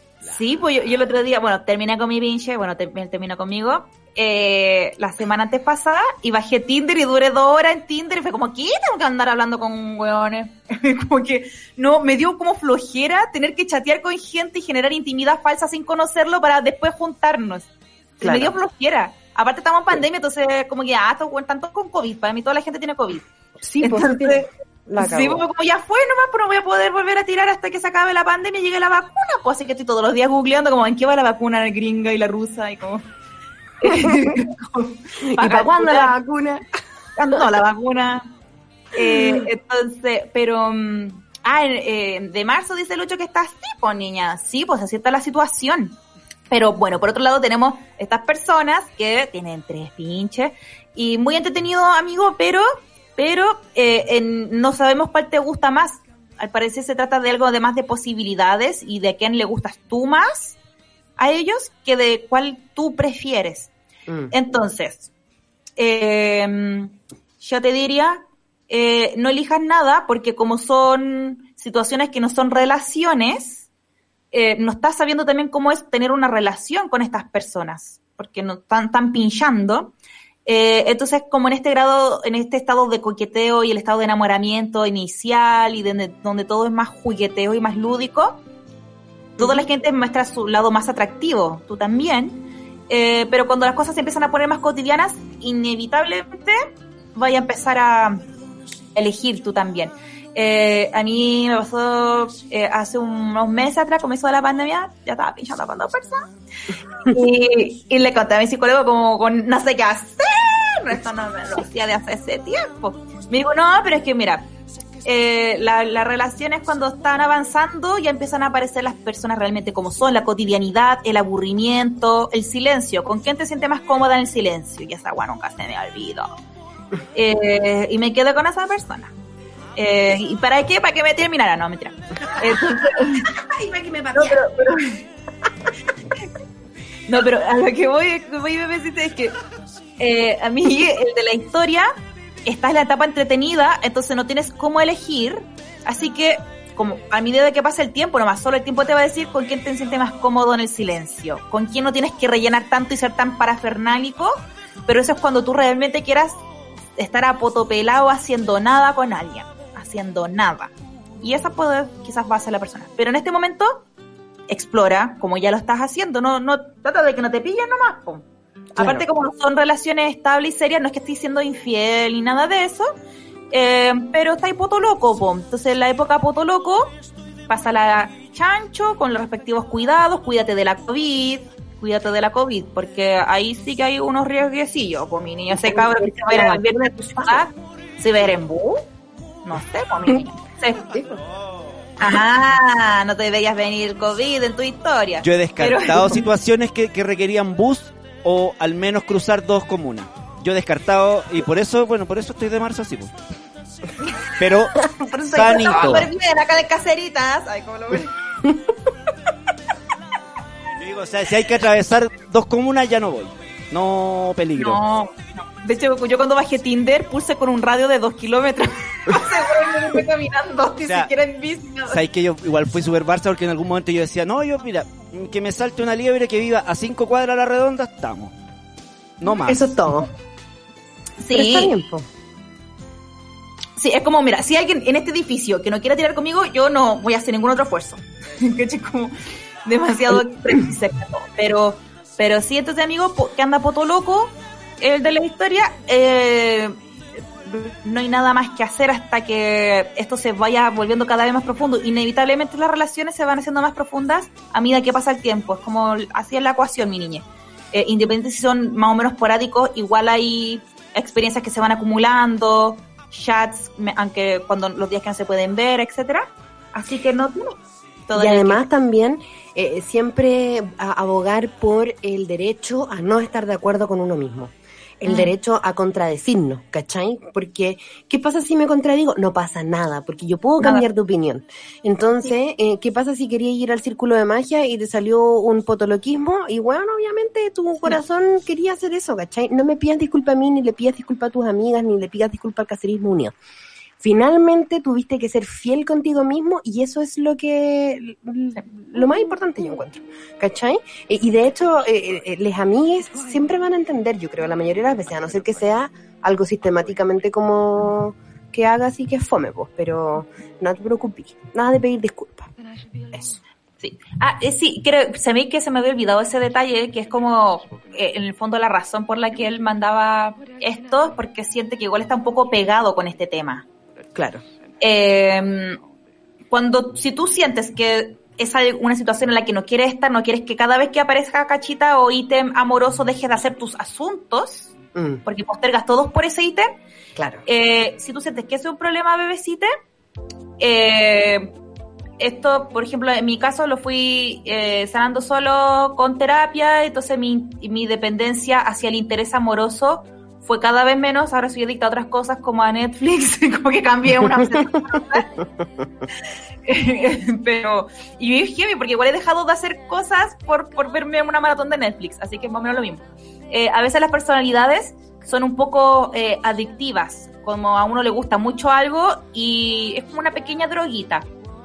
Sí, pues yo, yo el otro día, bueno, terminé con mi pinche, bueno, te- terminó conmigo. Eh, la semana antes pasada y bajé Tinder y duré dos horas en Tinder y fue como, ¿qué tengo que andar hablando con hueones? como que no, me dio como flojera tener que chatear con gente y generar intimidad falsa sin conocerlo para después juntarnos. Claro. Me dio flojera. Aparte estamos en pandemia, entonces como que, ah, todos con COVID. Para mí toda la gente tiene COVID. Sí, pues, Entonces, la Sí, como, como ya fue nomás, pero no voy a poder volver a tirar hasta que se acabe la pandemia y llegue la vacuna. Pues así que estoy todos los días googleando como en qué va la vacuna gringa y la rusa y como... ¿Y para cuándo la vacuna? No, la vacuna. Eh, entonces, pero... mm, Ah, eh, de marzo dice Lucho que está así, pues niña. Sí, pues así está la situación. Pero bueno, por otro lado tenemos estas personas que tienen tres pinches y muy entretenido, amigo, pero, pero eh, en- no sabemos cuál te gusta más. Al parecer se trata de algo de más de posibilidades y de quién le gustas tú más a ellos que de cuál tú prefieres. Mm. Entonces, eh, yo te diría, eh, no elijas nada porque como son situaciones que no son relaciones, eh, no estás sabiendo también cómo es tener una relación con estas personas, porque no están, están pinchando. Eh, entonces, como en este grado, en este estado de coqueteo y el estado de enamoramiento inicial y donde, donde todo es más jugueteo y más lúdico, toda la gente muestra su lado más atractivo, tú también. Eh, pero cuando las cosas se empiezan a poner más cotidianas, inevitablemente vaya a empezar a elegir tú también. Eh, a mí me pasó eh, hace unos meses atrás, comenzó la pandemia, ya estaba pinchando con dos personas. Y, le conté a mi psicólogo como con no sé qué hacer. Esto no me lo hacía de hace ese tiempo. Me dijo, no, pero es que mira, eh, la- las relaciones cuando están avanzando ya empiezan a aparecer las personas realmente como son, la cotidianidad, el aburrimiento, el silencio. ¿Con quién te sientes más cómoda en el silencio? Y esa agua nunca se me olvidó. Eh, y me quedo con esa persona. Eh, ¿Y para qué? ¿Para que me terminara? No, mentira. Entonces, no, pero, pero- no, pero a lo que voy, voy Bebecita, es que eh, a mí el de la historia está en la etapa entretenida, entonces no tienes cómo elegir, así que como a medida de que pasa el tiempo, nomás solo el tiempo te va a decir con quién te sientes más cómodo en el silencio, con quién no tienes que rellenar tanto y ser tan parafernálico, pero eso es cuando tú realmente quieras estar apotopelado haciendo nada con alguien, haciendo nada. Y esa puede quizás va a ser la persona. Pero en este momento, explora, como ya lo estás haciendo, no, no trata de que no te pillen nomás. Aparte, como no son relaciones estables y serias, no es que estés siendo infiel ni nada de eso, eh, pero está ahí poto loco, po. Entonces, en la época poto loco, pasa la chancho con los respectivos cuidados, cuídate de la COVID, cuídate de la COVID, porque ahí sí que hay unos riesguecillos, pues mi niño, ese cabrón que se va a ir viernes a tu ciudad, se va a ir en bus, no sé, pues mi niño. Sí. Ajá, no te veías venir COVID en tu historia. Yo he descartado Pero- situaciones que, que requerían bus o al menos cruzar dos comunas. Yo descartado y por eso, bueno, por eso estoy de marzo así, pues. Pero Por eso sanito. Bien, acá de caseritas. Ay, cómo lo ven. Yo digo, o sea, si hay que atravesar dos comunas ya no voy. No peligro. No, no. De hecho, yo cuando bajé Tinder puse con un radio de dos kilómetros. Seguro me fui caminando, ni O sea, siquiera en bici. nada. Sabes que yo igual fui super Barça porque en algún momento yo decía, no, yo mira, que me salte una liebre que viva a cinco cuadras a la redonda, estamos. No más. Eso es todo. Sí, sí, es como, mira, si hay alguien en este edificio que no quiera tirar conmigo, yo no voy a hacer ningún otro esfuerzo. ¿Cachai? como demasiado. Pero, pero sí, entonces, amigo, que anda poto loco, el de la historia, eh, no hay nada más que hacer hasta que esto se vaya volviendo cada vez más profundo. Inevitablemente las relaciones se van haciendo más profundas a medida que pasa el tiempo. Es como así es la ecuación, mi niña. Eh, independiente si son más o menos porádicos, igual hay experiencias que se van acumulando, chats, me- aunque cuando los días que no se pueden ver, etcétera. Así que no tiene todo Y además también eh, siempre abogar por el derecho a no estar de acuerdo con uno mismo. El Mm. derecho a contradecirnos, ¿cachai? Porque, ¿qué pasa si me contradigo? No pasa nada, porque yo puedo Nada. cambiar de opinión. Entonces, eh, ¿qué pasa si querías ir al círculo de magia y te salió un potoloquismo? Y bueno, obviamente tu corazón quería hacer eso, ¿cachai? No me pidas disculpa a mí, ni le pidas disculpa a tus amigas, ni le pidas disculpa al cacerismo unido. Finalmente tuviste que ser fiel contigo mismo y eso es lo que lo más importante yo encuentro, ¿cachai? Y de hecho, eh, eh, les amigues siempre van a entender, yo creo, la mayoría de las veces, a no ser que sea algo sistemáticamente como que hagas y que fome, pues, pero no te preocupes, nada de pedir disculpas. Eso. Sí. Ah, eh, sí, creo, se que se me había olvidado ese detalle, que es como, eh, en el fondo, la razón por la que él mandaba esto, porque siente que igual está un poco pegado con este tema. Claro. Eh, cuando, si tú sientes que es una situación en la que no quieres estar, no quieres que cada vez que aparezca cachita o ítem amoroso dejes de hacer tus asuntos, Mm, porque postergas todos por ese ítem, claro. eh, si tú sientes que ese es un problema, bebecita, eh, esto, por ejemplo, en mi caso lo fui eh, sanando solo con terapia, entonces mi, mi dependencia hacia el interés amoroso fue cada vez menos, ahora soy adicta a otras cosas como a Netflix, como que cambié una pero y es heavy porque igual he dejado de hacer cosas por, por verme una maratón de Netflix, así que es más o menos lo mismo. Eh, a veces las personalidades son un poco eh, adictivas, como a uno le gusta mucho algo y es como una pequeña droguita.